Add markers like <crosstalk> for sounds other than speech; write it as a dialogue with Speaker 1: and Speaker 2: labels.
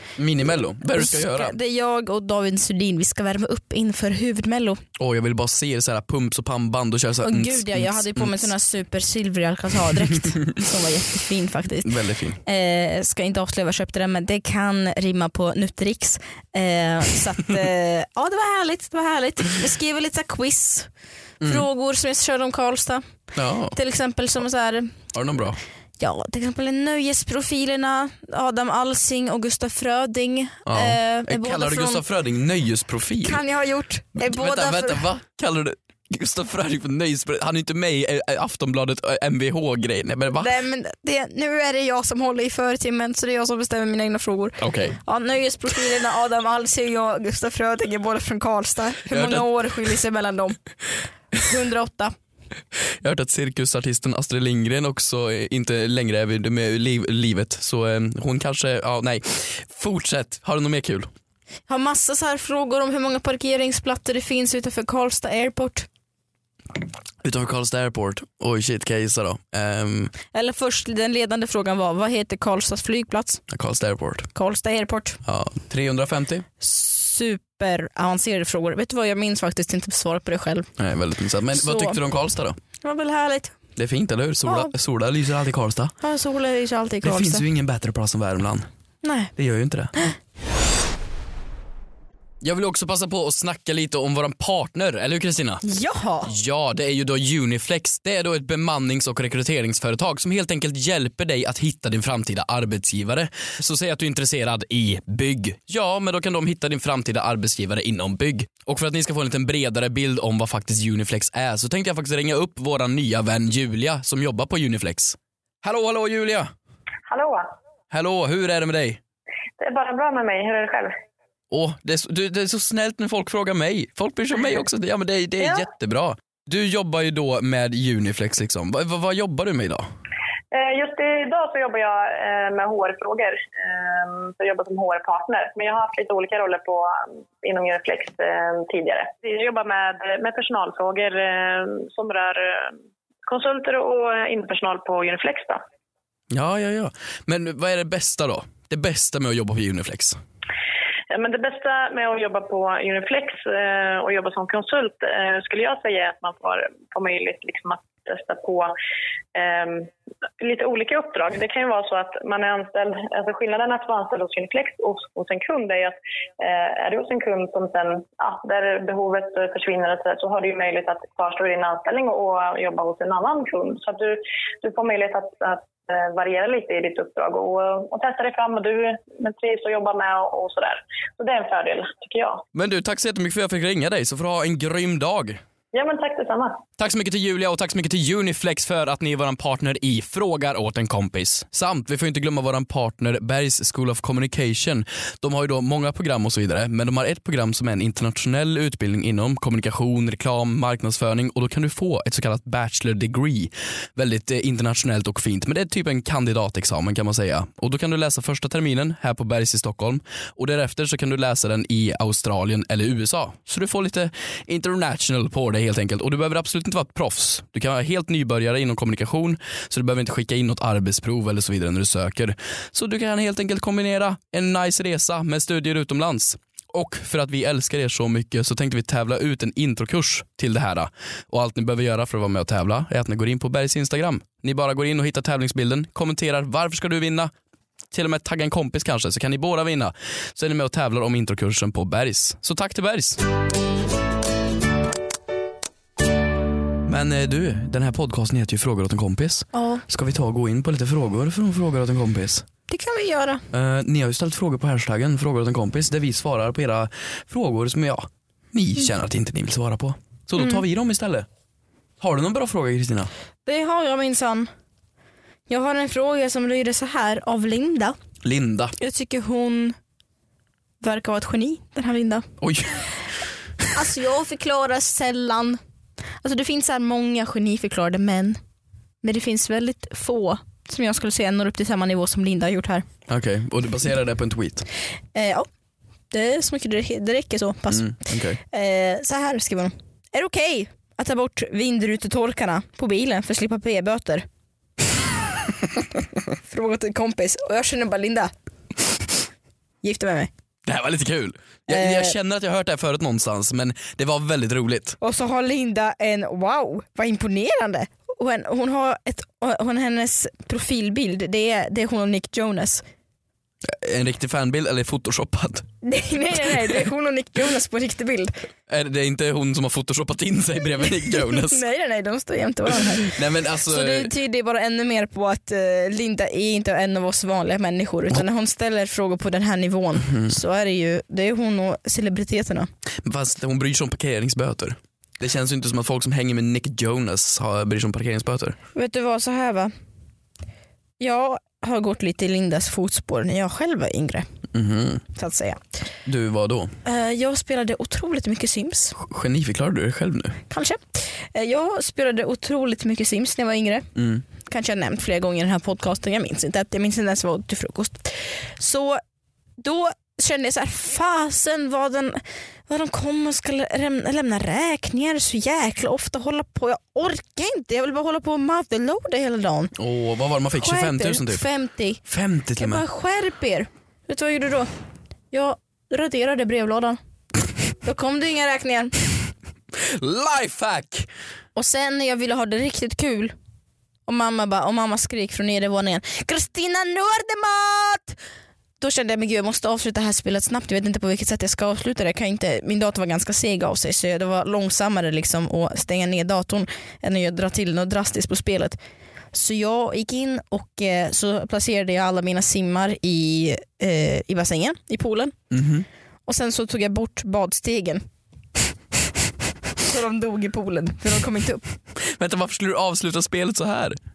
Speaker 1: Minimello, vad är det du ska göra?
Speaker 2: Det är jag och David Sudin, vi ska värma upp inför huvudmello.
Speaker 1: Åh jag vill bara se er så här pumps och pannband och köra Mm. såhär
Speaker 2: Åh gud ja, jag hade ju på mig en sån här supersilvrig alcazar-dräkt
Speaker 1: <laughs> Mm.
Speaker 2: som var jättefin faktiskt.
Speaker 1: Väldigt fin.
Speaker 2: Eh, ska inte avslöja vad jag köpte den men det kan rimma på Nutrix. Eh, så att, eh,
Speaker 1: <laughs>
Speaker 2: ja det var härligt, det var härligt. Jag skrev lite så här quiz,
Speaker 1: Mm.
Speaker 2: frågor som jag körde om Karlstad.
Speaker 1: Ja,
Speaker 2: Till exempel som så här,
Speaker 1: har du någon bra?
Speaker 2: ja till exempel nöjesprofilerna, Adam Alsing och Gustaf Fröding.
Speaker 1: Ja.
Speaker 2: Eh, är båda
Speaker 1: Kallar du
Speaker 2: från-
Speaker 1: Gustaf Fröding nöjesprofil?
Speaker 2: Kan jag ha gjort. Är båda
Speaker 1: vänta,
Speaker 2: för-
Speaker 1: vänta, va? Kallar du Gustaf Fröding för nöjesbrev. Han är inte med i eh, Aftonbladet eh, MVH-grejen. Nej, Men va?
Speaker 2: Nej, men det, nu är det jag som håller i förtimmen så det är jag som bestämmer mina egna frågor.
Speaker 1: Okej.
Speaker 2: Ja, nöjesprofilerna Adam Alsing och Gustaf Fröding är båda från Karlstad. Hur
Speaker 1: Jag hörde
Speaker 2: många
Speaker 1: att-
Speaker 2: år skiljer sig mellan dem? 108.
Speaker 1: Jag har hört att cirkusartisten Astrid Lindgren också eh, inte längre är vid med liv, livet. Så eh, hon kanske, ja nej. Fortsätt, har du något mer kul?
Speaker 2: Har massa så här frågor om hur många parkeringsplattor det finns utanför Karlstad airport.
Speaker 1: Utanför Karlstad airport, oj shit kan jag gissa då? Ehm,
Speaker 2: Eller först, den ledande frågan var vad heter Karlstads flygplats?
Speaker 1: Karlstad airport,
Speaker 2: Karlstad airport.
Speaker 1: ja 350?
Speaker 2: Superavancerade frågor. Vet du vad, jag minns faktiskt inte svaret på det själv.
Speaker 1: Nej väldigt intressant. Men
Speaker 2: Så.
Speaker 1: vad tyckte du om Karlstad då?
Speaker 2: Det var väl härligt.
Speaker 1: Det är fint eller hur? Sola, sola lyser alltid i Karlstad.
Speaker 2: Ja, solen är ju alltid i
Speaker 1: Det
Speaker 2: Karlstad.
Speaker 1: finns ju ingen bättre plats än Värmland.
Speaker 2: Nej.
Speaker 1: Det gör ju inte det. Jag vill också passa på att snacka lite om våran partner, eller hur Kristina?
Speaker 2: Jaha.
Speaker 1: Ja, det är ju då Uniflex. Det är då ett bemannings och rekryteringsföretag som helt enkelt hjälper dig att hitta din framtida arbetsgivare. Så säg att du är intresserad i bygg. Ja, men då kan de hitta din framtida arbetsgivare inom bygg. Och för att ni ska få en liten bredare bild om vad faktiskt Uniflex är så tänkte jag faktiskt ringa upp vår nya vän Julia som jobbar på Uniflex. Hallå, hallå Julia!
Speaker 3: Hallå!
Speaker 1: Hallå, hur är det med dig?
Speaker 3: Det är bara bra med mig. Hur är det själv?
Speaker 1: Åh, det, är så, du, det är så snällt när folk frågar mig. Folk bryr sig om mig också. Ja, men det, det är
Speaker 3: Ja.
Speaker 1: jättebra. Du jobbar ju då med Uniflex. Liksom. Va, va, vad jobbar du med idag?
Speaker 3: Eh, Just idag så jobbar jag eh, med HR-frågor. Ehm, Så jag jobbar som HR-partner. Men jag har haft lite olika roller på, inom Uniflex eh, tidigare. Jag jobbar med, med personalfrågor eh, som rör eh, konsulter och eh, inpersonal på Uniflex. Då.
Speaker 1: Ja, ja, ja. Men vad är det bästa då? Det bästa med att jobba på Uniflex?
Speaker 3: Ja, Eh, Men det bästa med att jobba på Uniflex eh, och jobba som konsult eh, skulle jag säga är att man får, får möjlighet liksom att testa på ehm, lite olika uppdrag. Det kan ju vara så att man är anställd, alltså skillnaden att vara anställd hos Uniflex och hos en kund är ju att eh, är du hos en kund som sen, ja, där behovet eh, försvinner och så, där, så har du ju möjlighet att kvarstå i din anställning och, och jobba hos en annan kund. Så att du, du får möjlighet att, att eh, variera lite i ditt uppdrag och, och testa dig fram och du men trivs att jobba med och, och sådär. Så det är en fördel tycker jag.
Speaker 1: Men du, tack så jättemycket för att jag fick ringa dig, så får du ha en grym dag.
Speaker 3: Ja men tack detsamma.
Speaker 1: Tack så mycket till Julia och tack så mycket till Uniflex för att ni är vår partner i Frågar åt en kompis. Samt, vi får inte glömma vår partner Bergs School of Communication. De har ju då många program och så vidare, men de har ett program som är en internationell utbildning inom kommunikation, reklam, marknadsföring och då kan du få ett så kallat bachelor degree. Väldigt eh, internationellt och fint, men det är typ en kandidatexamen kan man säga. Och då kan du läsa första terminen här på Bergs i Stockholm och därefter så kan du läsa den i Australien eller USA. Så du får lite international på det helt enkelt. Och du behöver absolut inte vara ett proffs. Du kan vara helt nybörjare inom kommunikation så du behöver inte skicka in något arbetsprov eller så vidare när du söker. Så du kan helt enkelt kombinera en nice resa med studier utomlands. Och för att vi älskar er så mycket så tänkte vi tävla ut en introkurs till det här. Och allt ni behöver göra för att vara med och tävla är att ni går in på Bergs Instagram. Ni bara går in och hittar tävlingsbilden, kommenterar varför ska du vinna? till och med tagga en kompis kanske så kan ni båda vinna. Så är ni med och tävlar om introkursen på Bergs. Så tack till Bergs! Men eh, du, den här podcasten heter ju Frågor åt en kompis.
Speaker 2: Ja,
Speaker 1: Ska vi ta och gå in på lite frågor från Frågor åt en kompis?
Speaker 2: det kan vi göra.
Speaker 1: Eh, ni har ju ställt frågor på hashtaggen Frågor åt en kompis där vi svarar på era frågor som ja, ni känner att inte ni vill svara på. Så då tar vi dem istället. Har du någon bra fråga Kristina?
Speaker 2: Det har jag minsann. Jag har en fråga som lyder så här av Linda.
Speaker 1: Linda.
Speaker 2: Jag tycker hon verkar vara ett geni, den här Linda.
Speaker 1: Oj. <laughs>
Speaker 2: Alltså jag förklarar sällan. Alltså det finns så här många geniförklarade män. Men det finns väldigt få som jag skulle säga når upp till samma nivå som Linda har gjort här.
Speaker 1: Okej, och du baserar det på en tweet?
Speaker 2: Eh, ja, det är så mycket det, det räcker så pass.
Speaker 1: Mm, okej.
Speaker 2: Eh, så här skriver hon. Är det okej att ta bort vindrutetorkarna på bilen för att slippa p-böter? Fråga till en kompis och jag känner bara Linda. Gifte med mig.
Speaker 1: Det här var lite kul. Jag,
Speaker 2: Eh.
Speaker 1: jag känner att jag har hört det här förut någonstans men det var väldigt roligt.
Speaker 2: Och så har Linda en wow, vad imponerande. Och en, hon har ett, hon, hennes profilbild, det är, det är hon och Nick Jonas. <laughs>
Speaker 1: En riktig fanbild eller photoshoppad?
Speaker 2: Nej, nej, nej, nej, det är hon och Nick Jonas på riktig bild.
Speaker 1: Är det inte hon som har photoshoppat in sig bredvid Nick
Speaker 2: <laughs>
Speaker 1: Jonas?
Speaker 2: Nej, nej, nej, de står jämte varandra här.
Speaker 1: Nej men alltså,
Speaker 2: Så det tyder bara ännu mer på att eh, Linda är inte en av oss vanliga människor utan när hon ställer frågor på den här nivån så är det ju det är hon och celebriteterna.
Speaker 1: fast hon bryr sig om parkeringsböter. Det känns ju inte som att folk som hänger med Nick Jonas har, bryr sig om parkeringsböter.
Speaker 2: Vet du vad, så här va. Jag har gått lite i Lindas fotspår när jag själv var yngre.
Speaker 1: Mhm.
Speaker 2: Så att säga.
Speaker 1: Du, vad då?
Speaker 2: Eh, Jag spelade otroligt mycket Sims,
Speaker 1: Geniförklarar du dig själv nu?
Speaker 2: kanske. Eh, Jag spelade otroligt mycket Sims när jag var yngre.
Speaker 1: Mm.
Speaker 2: Kanske jag nämnt flera gånger i den här podcasten, jag minns inte. Jag minns inte ens vad jag åt till frukost. Så då kände jag så här, fasen vad, den, vad de kommer och ska lämna, lämna räkningar så jäkla ofta. Hålla på, jag orkar inte. Jag vill bara hålla på och motherloada hela dagen.
Speaker 1: Åh, vad var det man fick? 25 000
Speaker 2: Skärp er.
Speaker 1: typ?
Speaker 2: 50.
Speaker 1: 50 till och
Speaker 2: Jag bara
Speaker 1: med.
Speaker 2: skärp er. Vet du vad jag gjorde då? Jag raderade brevlådan. Då kom det inga räkningar.
Speaker 1: Lifehack!
Speaker 2: Och sen när jag ville ha det riktigt kul och mamma, bara, och mamma skrek från nedervåningen Kristina Nordemat! Då kände jag men gud jag måste avsluta det här spelet snabbt. Jag vet inte på vilket sätt jag ska avsluta det. Jag Kan inte, min dator var ganska seg av sig så jag- det var långsammare liksom att stänga ner datorn än att jag dra till något drastiskt på spelet. Så jag gick in och eh, så placerade jag alla mina simmar i, eh, i bassängen, i poolen.
Speaker 1: Mhm.
Speaker 2: Och sen så tog jag bort badstegen. så de dog i poolen för de kom inte upp.
Speaker 1: Vänta, varför skulle du avsluta spelet så här?